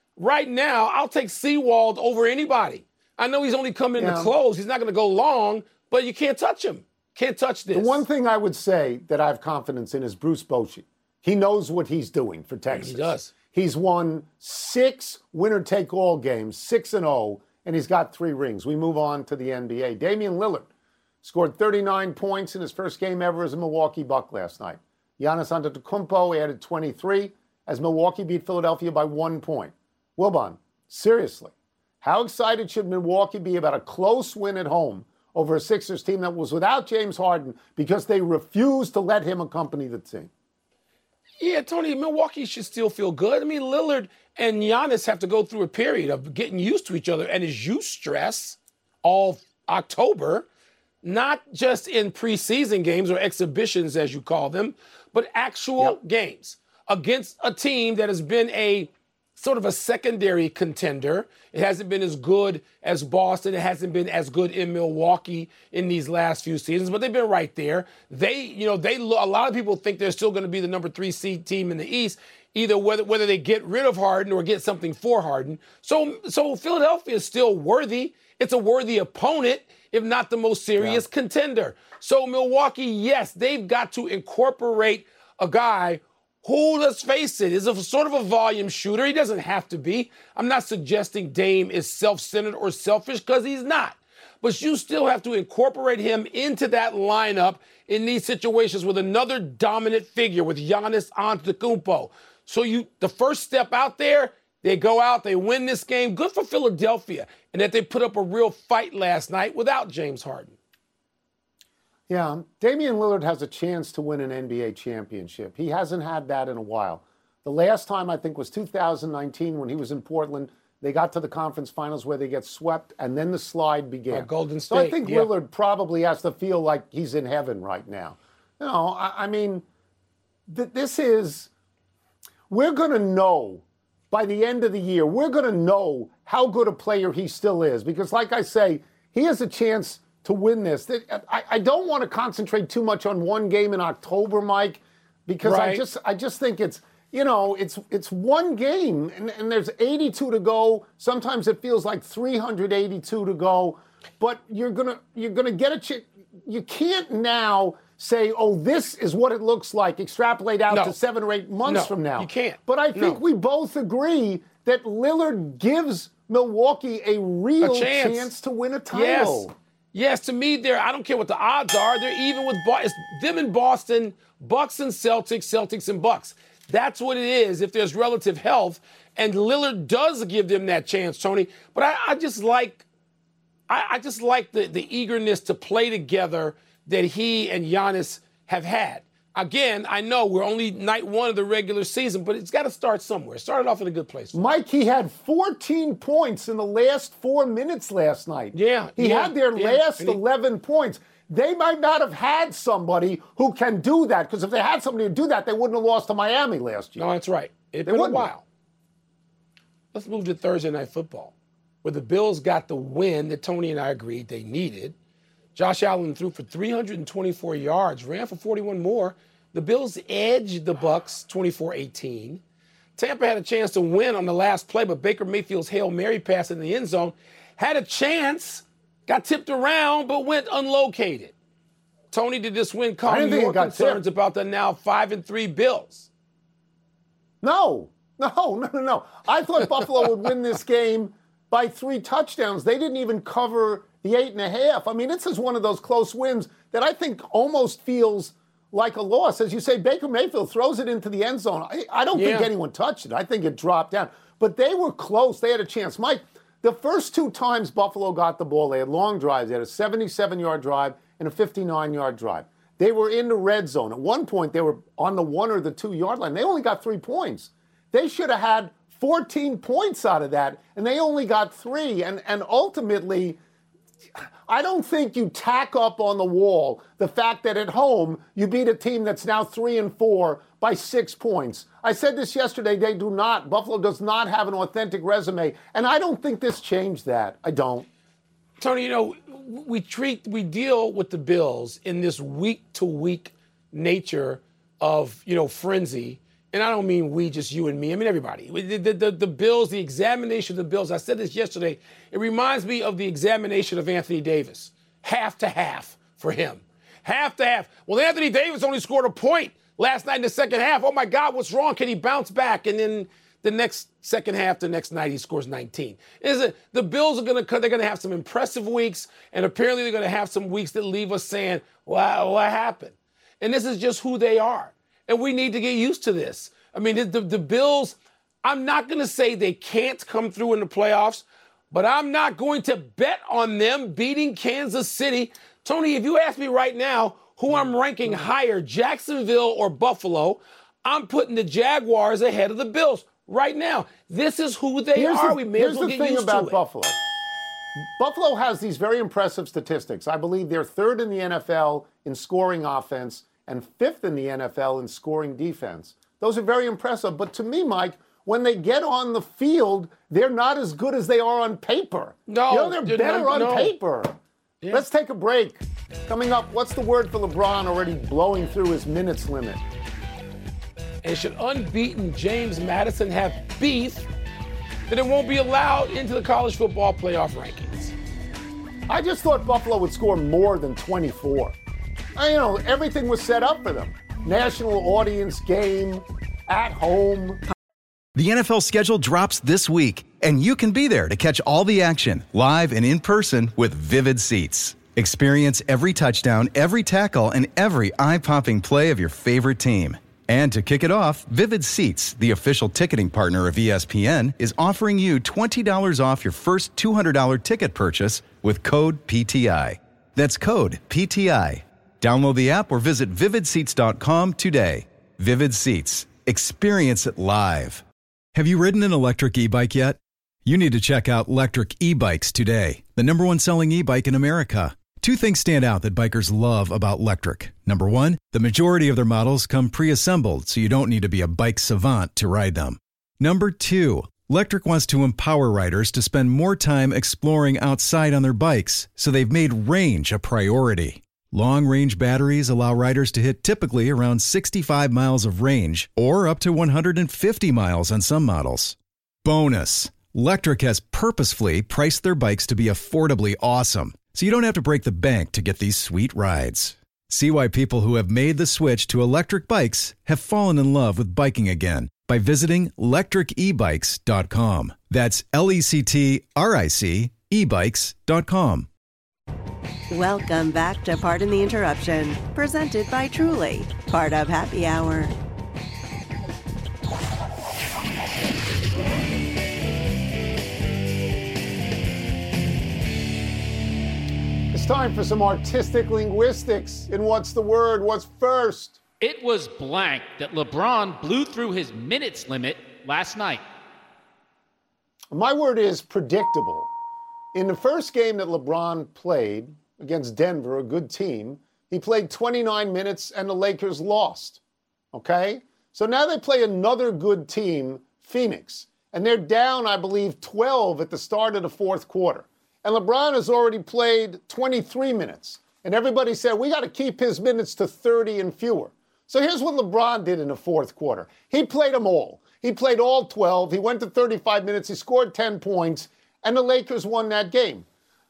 right now, I'll take Sewald over anybody. I know he's only coming yeah. in to close. He's not going to go long, but you can't touch him. Can't touch this. The one thing I would say that I have confidence in is Bruce Bochy. He knows what he's doing for Texas. He does. He's won six winner take all games, 6 and 0 and he's got three rings. We move on to the NBA. Damian Lillard scored 39 points in his first game ever as a Milwaukee Buck last night. Giannis Antetokounmpo added 23 as Milwaukee beat Philadelphia by one point. Wilbon, seriously, how excited should Milwaukee be about a close win at home over a Sixers team that was without James Harden because they refused to let him accompany the team? Yeah, Tony, Milwaukee should still feel good. I mean, Lillard and Giannis have to go through a period of getting used to each other and his you stress all October. not just in preseason games or exhibitions, as you call them, but actual yep. games against a team that has been a sort of a secondary contender. It hasn't been as good as Boston. It hasn't been as good in Milwaukee in these last few seasons, but they've been right there. They, you know, they a lot of people think they're still going to be the number three seed team in the East, either whether whether they get rid of Harden or get something for Harden. So, so Philadelphia is still worthy. It's a worthy opponent, if not the most serious yeah. contender. So Milwaukee, yes, they've got to incorporate a guy who, let's face it, is a sort of a volume shooter. He doesn't have to be. I'm not suggesting Dame is self centered or selfish because he's not. But you still have to incorporate him into that lineup in these situations with another dominant figure, with Giannis Antetokounmpo. So you, the first step out there, they go out, they win this game. Good for Philadelphia, and that they put up a real fight last night without James Harden. Yeah, Damian Lillard has a chance to win an NBA championship. He hasn't had that in a while. The last time I think was 2019 when he was in Portland. They got to the conference finals where they get swept, and then the slide began. Like Golden State. So I think yeah. Lillard probably has to feel like he's in heaven right now. You know, I, I mean, th- this is. We're going to know by the end of the year. We're going to know how good a player he still is because, like I say, he has a chance to win this. I, I don't want to concentrate too much on one game in October, Mike, because right. I just I just think it's you know it's it's one game and, and there's 82 to go. Sometimes it feels like 382 to go, but you're gonna you're gonna get a ch- you can't now say, oh, this is what it looks like, extrapolate out no. to seven or eight months no, from now. You can't. But I think no. we both agree that Lillard gives Milwaukee a real a chance. chance. to win a title. Yes. Yes, to me, they're, I don't care what the odds are. They're even with Boston. them in Boston, Bucks and Celtics, Celtics and Bucks. That's what it is if there's relative health. And Lillard does give them that chance, Tony. But I, I just like I, I, just like the, the eagerness to play together that he and Giannis have had. Again, I know we're only night one of the regular season, but it's got to start somewhere. Started off in a good place. Mike, he had 14 points in the last four minutes last night. Yeah. He yeah, had their yeah. last he, 11 points. They might not have had somebody who can do that, because if they had somebody to do that, they wouldn't have lost to Miami last year. No, that's right. It's been a while. Let's move to Thursday Night Football, where the Bills got the win that Tony and I agreed they needed. Josh Allen threw for 324 yards, ran for 41 more. The Bills edged the Bucks 24-18. Tampa had a chance to win on the last play, but Baker Mayfield's Hail Mary pass in the end zone had a chance, got tipped around, but went unlocated. Tony, did this win calm your concerns tipped. about the now five and three Bills? No, no, no, no, no. I thought Buffalo would win this game by three touchdowns. They didn't even cover the eight and a half. I mean, this is one of those close wins that I think almost feels like a loss. As you say, Baker Mayfield throws it into the end zone. I, I don't yeah. think anyone touched it. I think it dropped down. But they were close. They had a chance. Mike, the first two times Buffalo got the ball, they had long drives. They had a 77 yard drive and a 59 yard drive. They were in the red zone. At one point, they were on the one or the two yard line. They only got three points. They should have had 14 points out of that, and they only got three. And, and ultimately, I don't think you tack up on the wall the fact that at home you beat a team that's now three and four by six points. I said this yesterday. They do not. Buffalo does not have an authentic resume, and I don't think this changed that. I don't. Tony, you know, we treat we deal with the Bills in this week to week nature of you know frenzy and I don't mean we, just you and me. I mean everybody. The, the, the, the, Bills, the examination of the Bills. I said this yesterday. It reminds me of the examination of Anthony Davis. Half to half for him. Half to half. Well, Anthony Davis only scored a point last night in the second half. Oh my God, what's wrong? Can he bounce back? And then the next second half, the next night, he scores 19. Is it the Bills are gonna they're gonna have some impressive weeks, and apparently they're gonna have some weeks that leave us saying, "Wow, what happened?" And this is just who they are and we need to get used to this. I mean, the, the Bills, I'm not going to say they can't come through in the playoffs, but I'm not going to bet on them beating Kansas City. Tony, if you ask me right now who I'm mm-hmm. ranking mm-hmm. higher, Jacksonville or Buffalo, I'm putting the Jaguars ahead of the Bills right now. This is who they here's are. The, we may here's as well the thing about Buffalo. Buffalo has these very impressive statistics. I believe they're third in the NFL in scoring offense and fifth in the NFL in scoring defense. Those are very impressive. But to me, Mike, when they get on the field, they're not as good as they are on paper. No, you know, they're better no, on no. paper. Yeah. Let's take a break. Coming up, what's the word for LeBron already blowing through his minutes limit? And should unbeaten James Madison have beef, then it won't be allowed into the college football playoff rankings. I just thought Buffalo would score more than 24. I, you know, everything was set up for them. National audience game, at home. The NFL schedule drops this week, and you can be there to catch all the action live and in person with Vivid Seats. Experience every touchdown, every tackle, and every eye popping play of your favorite team. And to kick it off, Vivid Seats, the official ticketing partner of ESPN, is offering you $20 off your first $200 ticket purchase with code PTI. That's code PTI. Download the app or visit vividseats.com today. Vivid Seats. Experience it live. Have you ridden an electric e bike yet? You need to check out Lectric E Bikes today, the number one selling e bike in America. Two things stand out that bikers love about Lectric. Number one, the majority of their models come pre assembled, so you don't need to be a bike savant to ride them. Number two, Lectric wants to empower riders to spend more time exploring outside on their bikes, so they've made range a priority. Long range batteries allow riders to hit typically around 65 miles of range or up to 150 miles on some models. Bonus Lectric has purposefully priced their bikes to be affordably awesome, so you don't have to break the bank to get these sweet rides. See why people who have made the switch to electric bikes have fallen in love with biking again by visiting lectricebikes.com. That's L E C T R I C ebikes.com. Welcome back to Pardon the Interruption, presented by Truly, part of Happy Hour. It's time for some artistic linguistics. In What's the Word? What's first? It was blank that LeBron blew through his minutes limit last night. My word is predictable. In the first game that LeBron played against Denver, a good team, he played 29 minutes and the Lakers lost. Okay? So now they play another good team, Phoenix, and they're down, I believe, 12 at the start of the fourth quarter. And LeBron has already played 23 minutes. And everybody said, we got to keep his minutes to 30 and fewer. So here's what LeBron did in the fourth quarter he played them all. He played all 12. He went to 35 minutes. He scored 10 points, and the Lakers won that game.